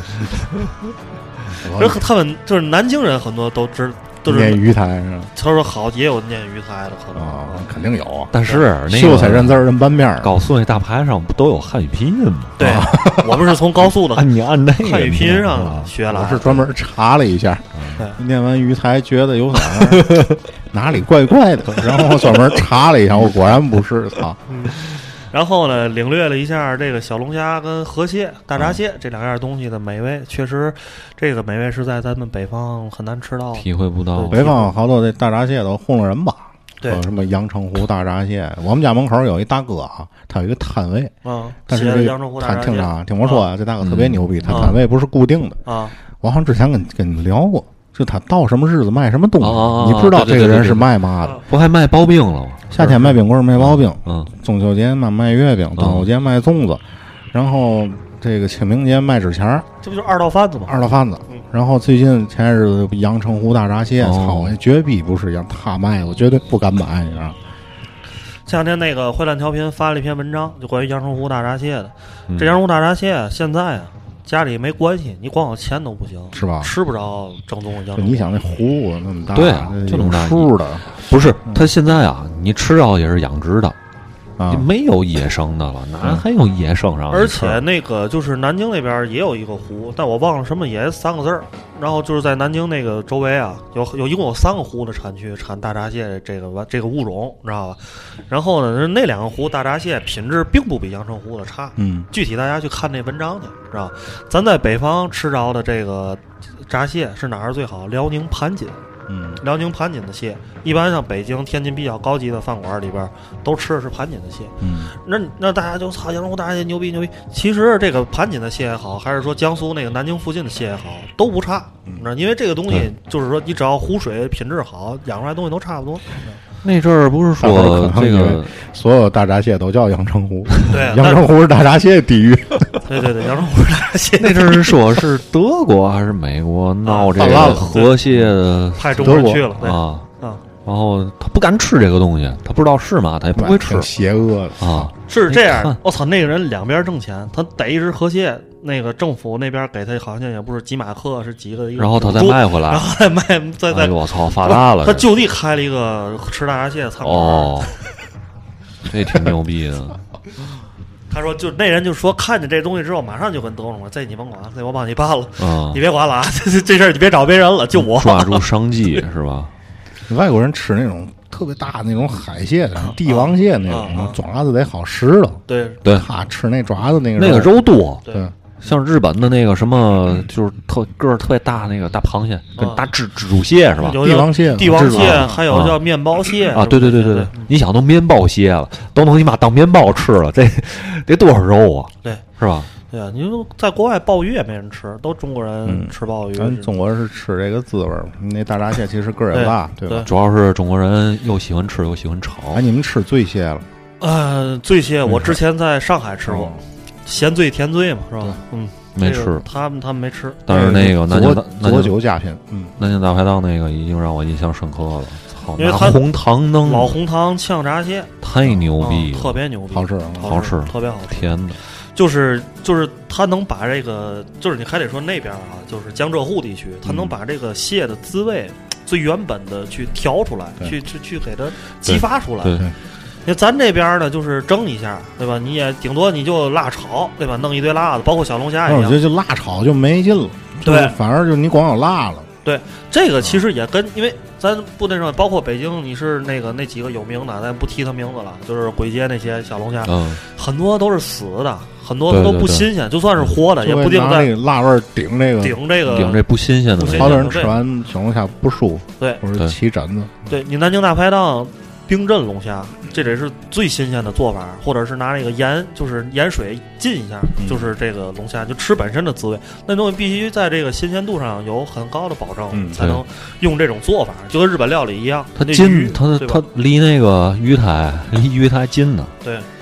人我他们就是南京人，很多都知 都哦念是鱼台是吧？他说好也有念鱼台的，可能、啊，肯定有啊。但是那秀才个认字儿认半面儿，高速那大牌上不都有汉语拼音吗？对，哦我们是从 高啊速的按你按那个汉语拼音啊上学来我的。是专门查了一下对，念完鱼台觉得有点儿 哪里怪怪的，然后我专门查了一下，我果然不是，操，然后呢，领略了一下这个小龙虾跟河蟹、大闸嗯蟹、这两样东西的美味，确实，这个美味是在咱们北方很难吃到的。体会不到对北方好多这大闸蟹都糊弄人吧，对有什么阳澄湖大闸蟹。我们家门口有一大哥啊，他有一个摊位，啊，但是写这个的阳澄湖大摊闸听蟹着啊，听我说啊，这大哥特别牛逼，他啊摊位不是固定的。啊，我好像之前跟跟你们聊过，就他到什么日子卖什么东西，哦哦哦你不知道这对对个对人对是对卖嘛的。啊不还卖刨冰了吗？夏天卖冰棍儿、卖刨冰，嗯，中秋节嘛卖月饼，端午节卖粽子，然后这个清明节卖纸钱儿、这不就是二道贩子吗？二道贩子。嗯然后最近前些日子阳澄湖大闸蟹，哦操，我绝逼不是让他卖，我绝对不敢买，你知道吗？前两天那个《坏蛋调频》发了一篇文章，就关于阳澄湖大闸蟹的。嗯这阳澄湖大闸蟹啊现在啊，家里没关系，你光有钱都不行，是吧吃不着正宗的就阳澄你湖。想那湖那么大，嗯对啊那就那么大有数的不是，嗯他现在啊，你吃到也是养殖的，啊就，没有野生的了，哪还有野生啊让你嗯而吃且那个就是南京那边也有一个湖，但我忘了什么爷三个字儿。然后就是在南京那个周围啊，有有一共有三个湖的产区产大闸蟹这个这个物种，你知道吧？然后呢，那两个湖大闸蟹品质并不比阳澄湖的差。嗯，具体大家去看那文章去，知道吧？咱在北方吃着的这个闸蟹是哪儿最好？辽宁盘锦，嗯辽宁盘锦的蟹，一般像北京、天津比较高级的饭馆里边儿都吃的是盘锦的蟹。嗯，那那大家就操阳澄湖大闸蟹牛逼牛逼。其实这个盘锦的蟹也好，还是说江苏那个南京附近的蟹也好，都不差。那因为这个东西对就是说，你只要湖水品质好，养出来东西都差不多。那阵儿不是大伙儿说可能这以为个所有大闸蟹都叫阳澄湖， 对啊阳澄湖是大闸蟹地狱，对对对，阳澄湖大闸蟹 那 阵儿说是德国还是美国闹这泛 滥个了河蟹的派中国人去了，对啊，啊。然后他不敢吃这个东西，他不知道是嘛，他也不会吃 挺邪恶的。啊。是这你样看，我操，那个人两边挣钱，他逮一只河蟹，那个政府那边给他好像也不是几马克，是几个，一个然后他再猪卖回来然后再卖，再哎再呦我操，发大了他这就地开了一个吃大闸蟹的餐馆。哦，这挺牛 逼的。他说就那人就说看见这东西之后，马上就跟德国人说：“这你甭管，这我帮你办了，嗯你别管了啊， 这这这事儿你别找别人了，就我。抓住商机是吧？外国人吃那种特别大的那种海蟹，帝王蟹那啊啊种，爪子得好石头。对对，他吃那爪子那个那个肉多，对对，像日本的那个什么，就是特个儿特别大那个大螃蟹，跟啊大蜘蜘蛛蟹是吧？有帝叫王蟹帝王知蟹道了，还有啊叫面包蟹啊，对对对对对，你想都面包蟹了，都能你妈当面包吃了，这得多少肉啊？对，是吧？对啊！你说在国外鲍鱼也没人吃，都中国人嗯吃鲍鱼。咱中国是吃这个滋味儿。那大闸蟹其实个儿也大，对吧？对主要是中国人又喜欢吃又喜欢炒啊哎，，你们吃醉蟹了？呃，醉蟹嗯我之前在上海吃过，咸醉甜醉嘛，是吧对？嗯，没这个哎吃。他们他们没吃。但是那个南佐京大南佐京哎酒佳品，嗯，南京大排档那个已经让我印象深刻了，操，因为拿它红糖弄老红糖呛闸蟹，太嗯牛逼嗯了，特别牛逼，好啊吃。好吃特别好吃。甜的，就是就是他能把这个，就是你还得说那边啊，就是江浙沪地区，他能把这个蟹的滋味最原本的去调出来，对去去去给它激发出来。对对那咱这边呢，就是蒸一下，对吧？你也顶多你就辣炒，对吧？弄一堆辣子，包括小龙虾但一我觉样。得就辣炒就没劲了，就是对反而就你光有辣了，这个其实也跟，因为咱不那什么，包括北京，你是那个那几个有名的，咱不提他名字了，就是簋街那些小龙虾，嗯，很多都是死的，很多都对对不对新鲜，就算是活的，也就不会定拿在那个辣味儿顶这个。顶这个顶这不新鲜的不味新好道鲜多人吃完小龙虾不舒服，对或者嗯对起疹子，对你南京大排档冰镇龙虾，嗯这得是最新鲜的做法，或者是拿那个盐，就是盐水浸一下，嗯就是这个龙虾就吃本身的滋味。那东西必须在这个新鲜度上有很高的保证，嗯才能用这种做法，就跟日本料理一样。它那近鱼，它对吧它离那个鱼台离鱼台近呢。对，